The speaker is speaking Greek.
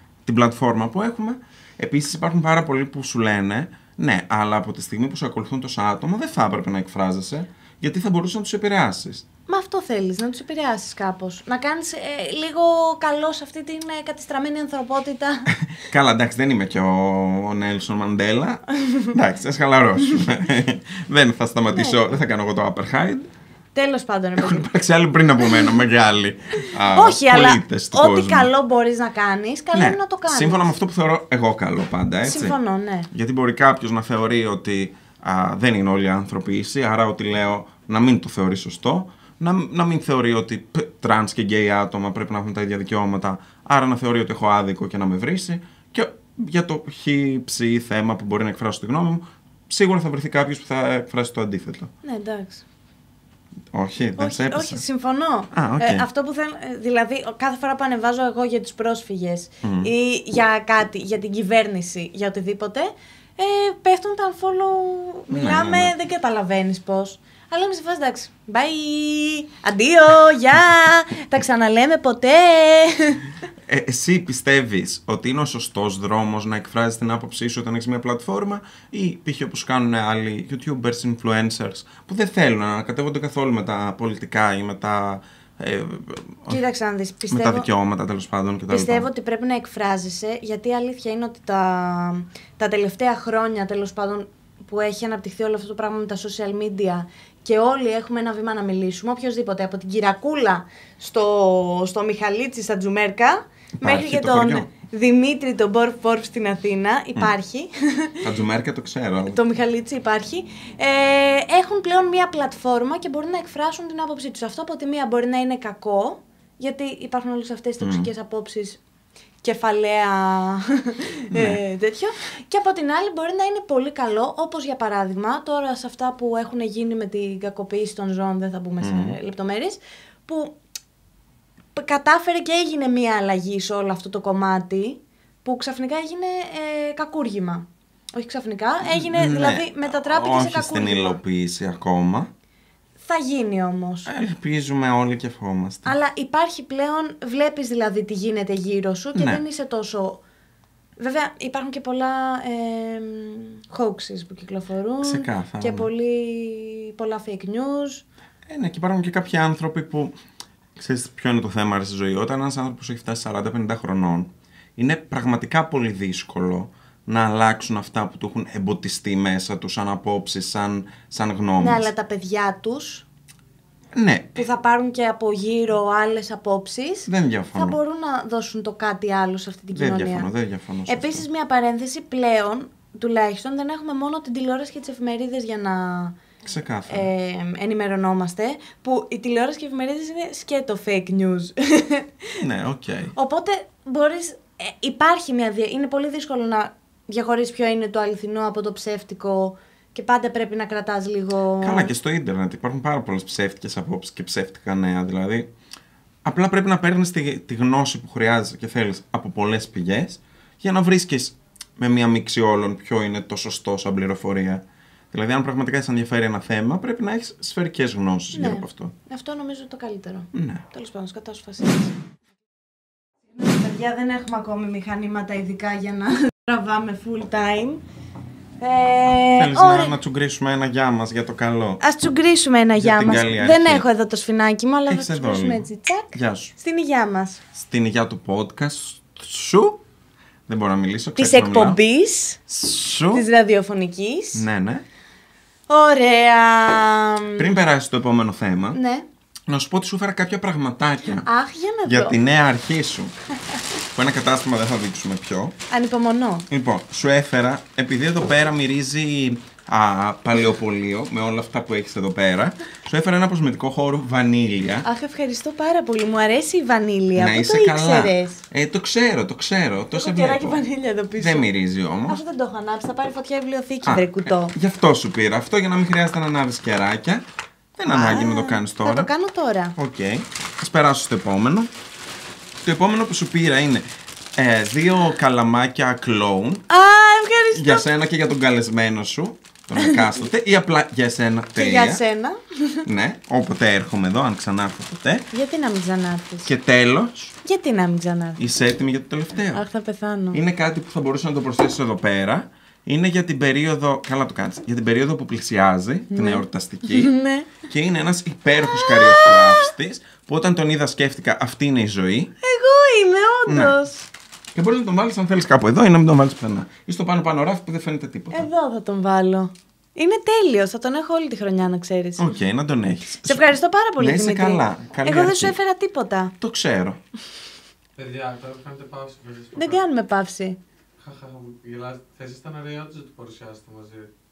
την πλατφόρμα που έχουμε. Επίσης υπάρχουν πάρα πολλοί που σου λένε, ναι, αλλά από τη στιγμή που σε ακολουθούν τόσα άτομα δεν θα έπρεπε να εκφράζεσαι, γιατί θα μπορούσε να τους επηρεάσει. Μα αυτό θέλει, να του επηρεάσει κάπω. Να κάνει ε, λίγο καλό σε αυτή την ε, κατεστραμμένη ανθρωπότητα. Καλά, εντάξει, δεν είμαι και ο Νέλσον Μαντέλα. εντάξει, α χαλαρώσουμε. δεν θα Ναι. σταματήσω, δεν θα κάνω εγώ το Upperhide. Τέλο πάντων, ρε Έχουν παιδί. υπάρξει άλλοι πριν από μένα, μεγάλοι. α, Όχι, αλλά πολίτες του ό,τι κόσμου. καλό μπορεί να κάνει, καλό είναι να το κάνει. Ναι, Σύμφωνα με αυτό που θεωρώ εγώ καλό πάντα, έτσι. Συμφωνώ, ναι. Γιατί μπορεί κάποιο να θεωρεί ότι α, δεν είναι όλοι οι άνθρωποι ίσοι, άρα ότι λέω να μην το θεωρεί σωστό, να, μ- να μην θεωρεί ότι π, τρανς και γκέι άτομα πρέπει να έχουν τα ίδια δικαιώματα, άρα να θεωρεί ότι έχω άδικο και να με βρήσει. Και για το χ, ψ θέμα που μπορεί να εκφράσω τη γνώμη μου, σίγουρα θα βρεθεί κάποιο που θα εκφράσει το αντίθετο. Ναι, εντάξει. Όχι, δεν σε Όχι, έπεσε. όχι, συμφωνώ. Α, οκ. αυτό που θέλω. ε, Δηλαδή, ο- κάθε φορά που ανεβάζω εγώ για του πρόσφυγε ή για κάτι, για την κυβέρνηση, για οτιδήποτε, ε, πέφτουν τα unfollow. Ναι, Μιλάμε, ναι, ναι. δεν καταλαβαίνει πώ. Αλλά είμαι σε φάση εντάξει. Bye! Αντίο! Γεια! τα ξαναλέμε ποτέ! Ε, εσύ πιστεύεις ότι είναι ο σωστός δρόμος να εκφράζεις την άποψή σου όταν έχεις μια πλατφόρμα ή π.χ. όπως κάνουν άλλοι youtubers, influencers που δεν θέλουν να ανακατεύονται καθόλου με τα πολιτικά ή με τα, ε, Κοίταξε να δει. με τα Πιστεύω, δικαιώματα τέλο πάντων κτλ. Πιστεύω ότι πρέπει να εκφράζεσαι, γιατί η αλήθεια είναι ότι τα, τα τελευταία χρόνια, τέλο πάντων, που έχει αναπτυχθεί όλο αυτό το πράγμα με τα social media και όλοι έχουμε ένα βήμα να μιλήσουμε, οποιοδήποτε, από την Κυρακούλα στο, στο Μιχαλίτσι, στα Τζουμέρκα, Υπάρχει μέχρι και το τον χωριό. Δημήτρη, τον Μπορφ Μπορφ στην Αθήνα, υπάρχει. Τα τζουμέρια το ξέρω. αλλά- Το Μιχαλίτσι υπάρχει. Ε, έχουν πλέον μία πλατφόρμα και μπορούν να εκφράσουν την άποψή του. Αυτό από τη μία μπορεί να είναι κακό, γιατί υπάρχουν όλε αυτέ τι τοξικέ απόψει κεφαλαία ε, τέτοιο. Και από την άλλη μπορεί να είναι πολύ καλό, όπως για παράδειγμα τώρα σε αυτά που έχουν γίνει με την κακοποίηση των ζώων, δεν θα μπούμε σε λεπτομέρειες, που π- κατάφερε και έγινε μία αλλαγή σε όλο αυτό το κομμάτι που ξαφνικά έγινε ε, κακούργημα. Όχι ξαφνικά, έγινε, Ναι, δηλαδή μετατράπηκε σε Όχι στην κακούργημα. υλοποίηση ακόμα. Θα γίνει όμως. Ε. Ελπίζουμε όλοι και ευχόμαστε. Αλλά υπάρχει πλέον, βλέπεις δηλαδή τι γίνεται γύρω σου και Ναι. δεν είσαι τόσο... Βέβαια υπάρχουν και πολλά ε, hoaxes που κυκλοφορούν Ξεκάθαρα, και ναι. πολύ, πολλά fake news. Ε, ναι, και υπάρχουν και κάποιοι άνθρωποι που. Ξέρεις ποιο είναι το θέμα ρε, στη ζωή. Όταν ένας άνθρωπος έχει φτάσει 40-50 χρονών, είναι πραγματικά πολύ δύσκολο να αλλάξουν αυτά που του έχουν εμποτιστεί μέσα του σαν απόψεις, σαν, σαν γνώμες. Ναι, αλλά τα παιδιά τους Ναι, που θα πάρουν και από γύρω άλλες απόψεις δεν θα διαφωνώ. μπορούν να δώσουν το κάτι άλλο σε αυτή την Δεν κοινωνία. διαφωνώ, δεν διαφωνώ. σε Επίση, μια παρένθεση πλέον, τουλάχιστον δεν έχουμε μόνο την τηλεόραση και τι εφημερίδε για να αυτό. Ξεκάθαρα. ε, ενημερωνόμαστε. Που η τηλεόραση και οι εφημερίδε είναι σκέτο fake news. Ναι, οκ. Οπότε ε, μπορεί. υπάρχει μια. δια- Είναι πολύ δύσκολο να διαχωρίσει ποιο είναι το αληθινό από το ψεύτικο Και πάντα πρέπει να κρατάς λίγο... Καλά, και στο ίντερνετ υπάρχουν πάρα πολλέ ψεύτικε απόψει και ψεύτικα νέα. Δηλαδή, απλά πρέπει να παίρνει τη, τη γνώση που χρειάζεσαι και θέλει από πολλέ πηγέ για να βρίσκει με μία μίξη όλων ποιο είναι το σωστό σαν πληροφορία. Δηλαδή, αν πραγματικά σε ενδιαφέρει ένα θέμα, πρέπει να έχει σφαιρικέ γνώσει Ναι. γύρω από αυτό. Αυτό νομίζω το καλύτερο. Ναι. Τέλος πάντων, κατά σου Παιδιά, δεν έχουμε ακόμη μηχανήματα ειδικά για να τραβάμε full time. Ε, Θέλει ωραία. να, να τσουγκρίσουμε ένα γεια μα για το καλό. Ας τσουγκρίσουμε ένα Για γεια την μας. καλή αρχή. Δεν έχω εδώ το σφινάκι μου, αλλά Έχεις θα εδώ τσουγκρίσουμε λίγο. έτσι. Τσακ. Γεια σου. Στην υγειά μας. Στην υγεία του podcast σου. Δεν μπορώ να μιλήσω. Της ξέρεις να μιλάω. εκπομπής, Σου. της ραδιοφωνικής. Ναι, ναι. Ωραία. Πριν περάσει το επόμενο θέμα, Ναι. να σου πω ότι σου φέρα κάποια πραγματάκια. Αχ, για να για δω. τη νέα αρχή σου. που ένα κατάστημα δεν θα δείξουμε ποιο. Ανυπομονώ. Λοιπόν, σου έφερα, επειδή εδώ πέρα μυρίζει α, παλαιοπολείο με όλα αυτά που έχεις εδώ πέρα, σου έφερα ένα προσμετικό χώρο βανίλια. Αχ, ευχαριστώ πάρα πολύ. Μου αρέσει η βανίλια. να Πού Ναι, είσαι το καλά. ήξερες. Ε, το ξέρω, το ξέρω. Το σε Έχω κεράκι βλέπω. βανίλια εδώ πίσω. Δεν μυρίζει όμως. Αυτό δεν το έχω ανάψει. Θα πάρει φωτιά η βιβλιοθήκη, Α, βρε κουτό. ε, γι' αυτό σου πήρα. Αυτό για να μην χρειάζεται να ανάβεις κεράκια. Δεν ανάγκη να το κάνεις τώρα. Θα το κάνω τώρα. Οκ. Ας περάσω στο επόμενο. Το επόμενο που σου πήρα είναι ε, δύο καλαμάκια κλόουν Α, ευχαριστώ. για σένα και για τον καλεσμένο σου, τον εκάστοτε, ή απλά για σένα. Και Τέλεια. για σένα. Ναι, όποτε έρχομαι εδώ, αν ξανάρθω ποτέ. Γιατί να μην ξανάρθεις. Και τέλος, Γιατί να μην ξανάρθεις. είσαι έτοιμη για το τελευταίο. Αχ, ναι. θα πεθάνω. Ναι. Είναι κάτι που θα μπορούσα να το προσθέσω εδώ πέρα. Είναι για την περίοδο. Καλά το κάνεις, Για την περίοδο που πλησιάζει, την εορταστική. Ναι. Και είναι ένα υπέροχο καριοφυλάφτη που όταν τον είδα σκέφτηκα αυτή είναι η ζωή. Εγώ είμαι, Ναι. όντω. Και μπορεί να τον βάλει αν θέλει κάπου εδώ ή να μην τον βάλει πουθενά. Ή στο πάνω πάνω ράφι που δεν φαίνεται τίποτα. Εδώ θα τον βάλω. Είναι τέλειο. Θα τον έχω όλη τη χρονιά, να ξέρει. Οκ, να τον έχει. Σε ευχαριστώ πάρα πολύ, Να είσαι Δημήτρη. καλά. Καλή Εγώ δεν αρχή. σου έφερα τίποτα. Το ξέρω. Παιδιά, τώρα κάνετε παύση. παιδιά, Δεν σοβαρά. κάνουμε παύση. Χαχα, γελάτε. Θες ήταν ωραίο να το παρουσιάσετε μαζί.